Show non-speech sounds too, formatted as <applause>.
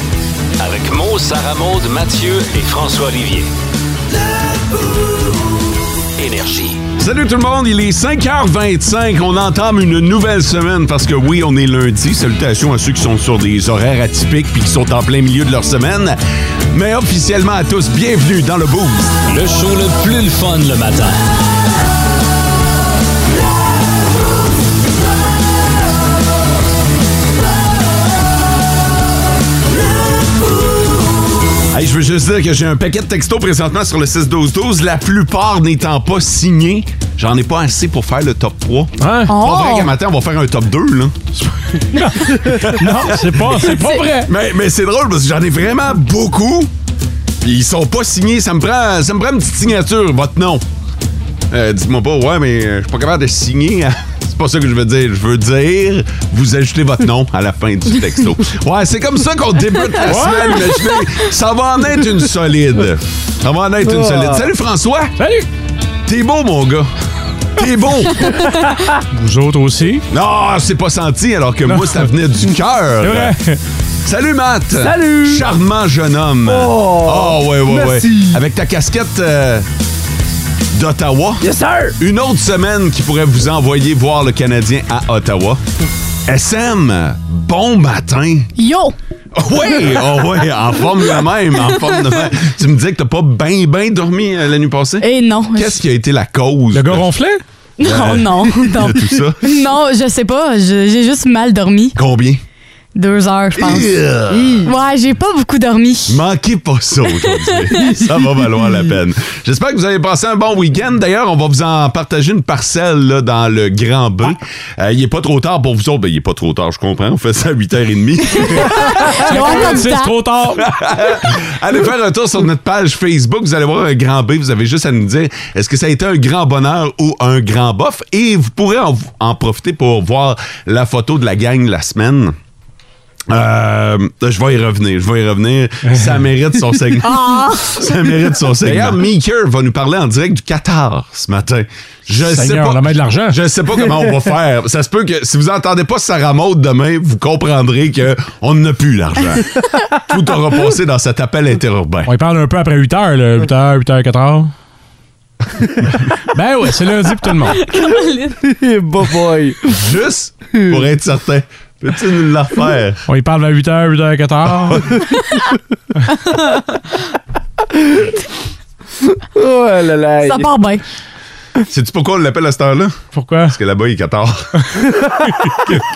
Avec Mo, Sarah Maud, Mathieu et François Olivier. Énergie. Salut tout le monde, il est 5h25, on entame une nouvelle semaine parce que oui, on est lundi. Salutations à ceux qui sont sur des horaires atypiques puis qui sont en plein milieu de leur semaine. Mais officiellement à tous, bienvenue dans le Boost. Le show le plus le fun le matin. Hey, je veux juste dire que j'ai un paquet de textos présentement sur le 6-12-12, la plupart n'étant pas signés. J'en ai pas assez pour faire le top 3. Pas Hein? vrai qu'à matin, on va faire un top 2, là. Non, c'est pas, c'est pas vrai. Mais, mais c'est drôle parce que j'en ai vraiment beaucoup. Puis Ils sont pas signés. Ça me prend, ça me prend une petite signature, votre nom. Euh, Dites-moi pas, ouais, mais euh, je suis pas capable de signer. <laughs> C'est pas ça que je veux dire. Je veux dire, vous ajoutez votre nom à la fin du texto. Ouais, c'est comme ça qu'on débute la semaine. mais je vais- ça va en être une solide. Ça va en être une solide. Salut François. Ah. Salut. T'es beau, mon gars. T'es beau. Vous autres aussi. Non, c'est pas senti alors que moi, ça venait du <laughs> cœur. Salut Matt! Salut! Charmant jeune homme! Ah, Oh! ouais, ouais, Merci. ouais! Avec ta casquette euh, d'Ottawa, Yes, sir! une autre semaine qui pourrait vous envoyer voir le Canadien à Ottawa. SM, bon matin! Yo! Oui! Oh <laughs> ouais, en forme de même, en forme de même. Tu me disais que t'as pas bien, bien dormi euh, la nuit passée? Eh non. Qu'est-ce qui a été la cause? Le gars de- ronflait? <laughs> Non, non, non. de tout ça? Non, je sais pas. je- J'ai juste mal dormi. Combien? Deux heures, je pense. Yeah. Ouais, j'ai pas beaucoup dormi. Manquez pas ça aujourd'hui. ça va valoir la peine. J'espère que vous avez passé un bon week-end. D'ailleurs, on va vous en partager une parcelle là, dans le Grand B. Euh, il est pas trop tard pour vous autres. Ben, il est pas trop tard, je comprends. On fait ça à 8h30. <laughs> Ils ont encore du C'est temps. trop tard. allez faire un tour sur notre page Facebook. Vous allez voir un Grand B. Vous avez juste à nous dire est-ce que ça a été un grand bonheur ou un grand bof. Et vous pourrez en, en profiter pour voir la photo de la gang la semaine. Euh, je vais y revenir, je vais y revenir. <laughs> Ça mérite son segment. Ça mérite son segment. D'ailleurs, Meeker va nous parler en direct du Qatar ce matin. Je Seigneur, sais on a pas. bien de l'argent. Je sais pas comment on va faire. Ça se peut que si vous entendez pas Sarah Maud demain, vous comprendrez que on n'a plus l'argent. <laughs> Tout aura passé dans cet appel interurbain. On y parle un peu après 8 heures, là. 8 heures, 8 heures, <laughs> 4 heures. ben ouais, c'est lundi pour tout le monde. Bye boy! Juste pour être certain. Peux-tu nous la refaire? On y parle à 8 heures, 8 heures, 4 heures. <laughs> Oh là là! Ça part bien. Sais-tu pourquoi on l'appelle à cette heure-là? Pourquoi? Parce que là-bas, il est 14.